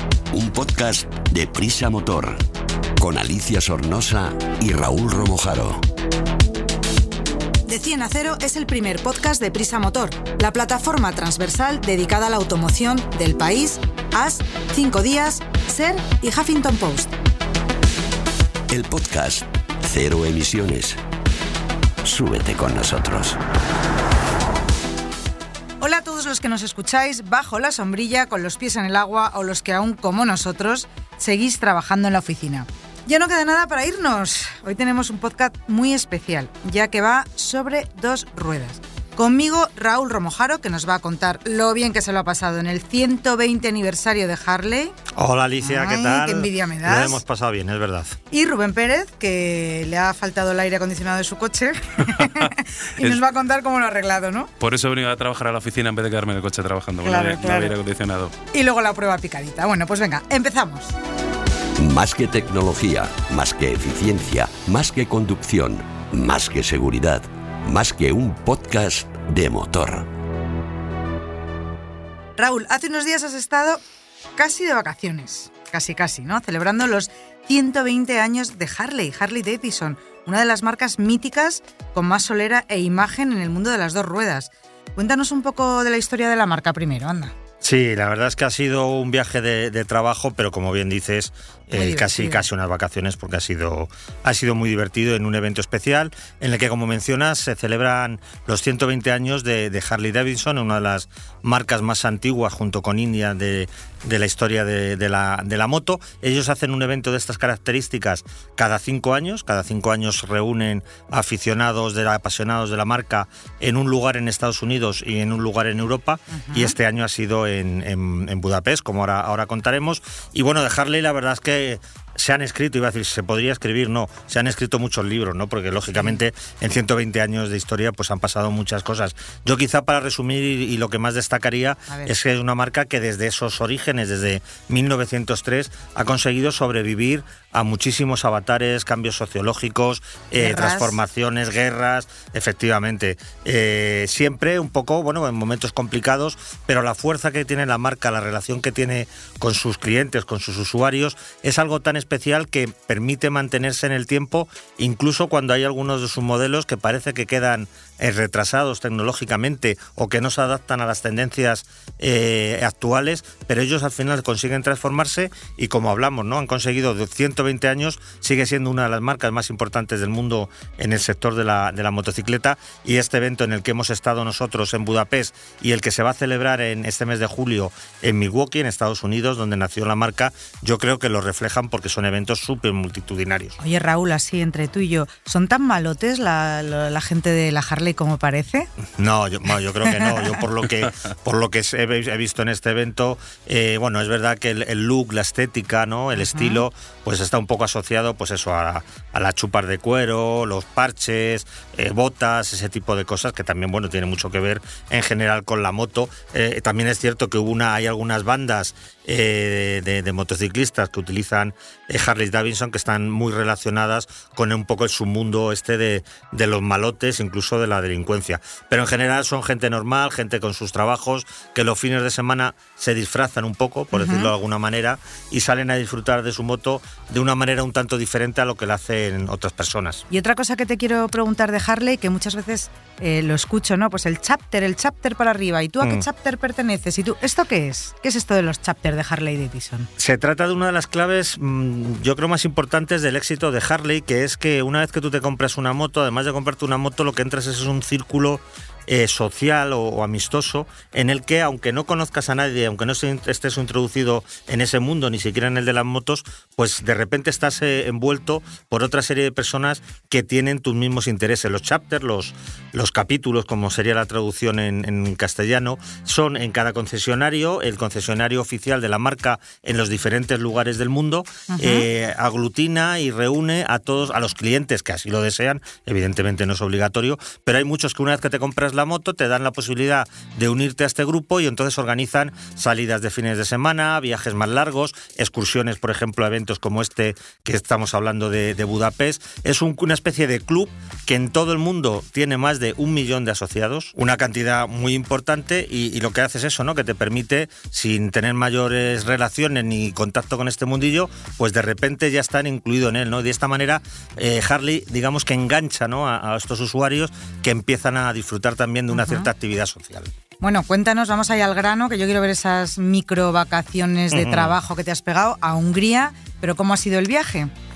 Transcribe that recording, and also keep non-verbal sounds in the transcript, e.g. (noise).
Un podcast de Prisa Motor. Con Alicia Sornosa y Raúl Romojaro. De 100 a 0 es el primer podcast de Prisa Motor, la plataforma transversal dedicada a la automoción del país, AS, 5 días, SER y Huffington Post. El podcast Cero Emisiones. Súbete con nosotros. Que nos escucháis bajo la sombrilla, con los pies en el agua o los que aún, como nosotros, seguís trabajando en la oficina. Ya no queda nada para irnos. Hoy tenemos un podcast muy especial, ya que va sobre dos ruedas. Conmigo Raúl Romojaro, que nos va a contar lo bien que se lo ha pasado en el 120 aniversario de Harley. Hola Alicia, ¿qué tal? qué envidia me das. Lo hemos pasado bien, es verdad. Y Rubén Pérez, que le ha faltado el aire acondicionado de su coche (laughs) (laughs) y nos va a contar cómo lo ha arreglado, ¿no? Por eso he venido a trabajar a la oficina en vez de quedarme en el coche trabajando. Claro, no claro. había aire acondicionado. Y luego la prueba picadita. Bueno, pues venga, empezamos. Más que tecnología, más que eficiencia, más que conducción, más que seguridad, más que un podcast de motor. Raúl, hace unos días has estado casi de vacaciones, casi casi, ¿no? Celebrando los 120 años de Harley, Harley Davidson, una de las marcas míticas con más solera e imagen en el mundo de las dos ruedas. Cuéntanos un poco de la historia de la marca primero, anda. Sí, la verdad es que ha sido un viaje de, de trabajo, pero como bien dices, eh, casi, casi unas vacaciones porque ha sido, ha sido muy divertido en un evento especial en el que, como mencionas, se celebran los 120 años de, de Harley Davidson, una de las marcas más antiguas junto con India de, de la historia de, la, de la moto. Ellos hacen un evento de estas características cada cinco años. Cada cinco años reúnen aficionados, de la- apasionados de la marca en un lugar en Estados Unidos y en un lugar en Europa. Y este año ha sido en, en- en Budapest, como ahora, ahora contaremos. Y bueno, de Harley la verdad es que se han escrito, iba a decir, se podría escribir, no, se han escrito muchos libros, ¿no? Porque lógicamente en 120 años de historia pues han pasado muchas cosas. Yo quizá para resumir y, y lo que más destacaría es que es una marca que desde esos orígenes, desde 1903, ha conseguido sobrevivir a muchísimos avatares, cambios sociológicos, eh, transformaciones, guerras, efectivamente. Eh, siempre un poco, bueno, en momentos complicados, pero la fuerza que tiene la marca, la relación que tiene con sus clientes, con sus usuarios, es algo tan especial que permite mantenerse en el tiempo, incluso cuando hay algunos de sus modelos que parece que quedan eh, retrasados tecnológicamente o que no se adaptan a las tendencias actuales, pero ellos al final consiguen transformarse y como hablamos, ¿no? Han conseguido de 120 años, sigue siendo una de las marcas más importantes del mundo en el sector de la, de la motocicleta y este evento en el que hemos estado nosotros en Budapest y el que se va a celebrar en este mes de julio en Milwaukee, en Estados Unidos, donde nació la marca, yo creo que lo reflejan porque son eventos súper multitudinarios. Oye, Raúl, así entre tú y yo, ¿son tan malotes la, la- la gente de la Harley como parece? No, yo, no, yo creo que no. Yo por lo que por lo que he, visto en este evento, eh, bueno, es verdad que el, el look, la estética, no, el estilo, pues está un poco asociado, pues eso, a, a las chupas de cuero, los parches, eh, botas, ese tipo de cosas que también, bueno, tiene mucho que ver en general con la moto. Eh, también es cierto que hubo una, hay algunas bandas eh, de, de motociclistas que utilizan Harley Davidson que están muy relacionadas con un poco el submundo este de, de los malotes, incluso de la delincuencia. Pero en general son gente normal, gente con sus trabajos, que los fines de semana se disfrazan un poco, por decirlo de alguna manera, y salen a disfrutar de su moto de una manera un tanto diferente a lo que la hacen otras personas. Y otra cosa que te quiero preguntar de Harley, que muchas veces eh, lo escucho, ¿no? Pues el chapter, el chapter para arriba. ¿Y tú a qué Mm. chapter perteneces? ¿Y tú, esto qué es? ¿Qué es esto de los chapter de Harley Davidson? Se trata de una de las claves, mm, yo creo, más importantes del éxito de Harley, que es que una vez que tú te compras una moto, además de comprarte una moto, lo que entras es un círculo eh, social o, o amistoso en el que, aunque no conozcas a nadie, aunque no se- estés introducido en ese mundo, ni siquiera en el de las motos, pues de repente estás eh, envuelto por otra serie de personas que tienen tus mismos intereses. Los chapters, los, los capítulos, como sería la traducción en, en castellano, son en cada concesionario, el concesionario oficial de la marca en los diferentes lugares del mundo, eh, aglutina y reúne a todos, a los clientes que así lo desean, evidentemente no es obligatorio, pero hay muchos que una vez que te compras alquilas la moto, te dan la posibilidad de unirte a este grupo y entonces organizan salidas de fines de semana, viajes más largos, excursiones, por ejemplo, a eventos como este que estamos hablando de, Budapest. Es una especie de club que en todo el mundo tiene más de un millón de asociados, una cantidad muy importante y, lo que hace es eso, ¿no? Que te permite, sin tener mayores relaciones ni contacto con este mundillo, pues de repente ya están incluidos en él, ¿no? De esta manera, eh, Harley, digamos que engancha ¿no? a, estos usuarios que empiezan a disfrutar también de una cierta actividad social. Bueno, cuéntanos, vamos allá al grano, que yo quiero ver esas micro vacaciones de trabajo que te has pegado a Hungría, pero ¿cómo ha sido el viaje?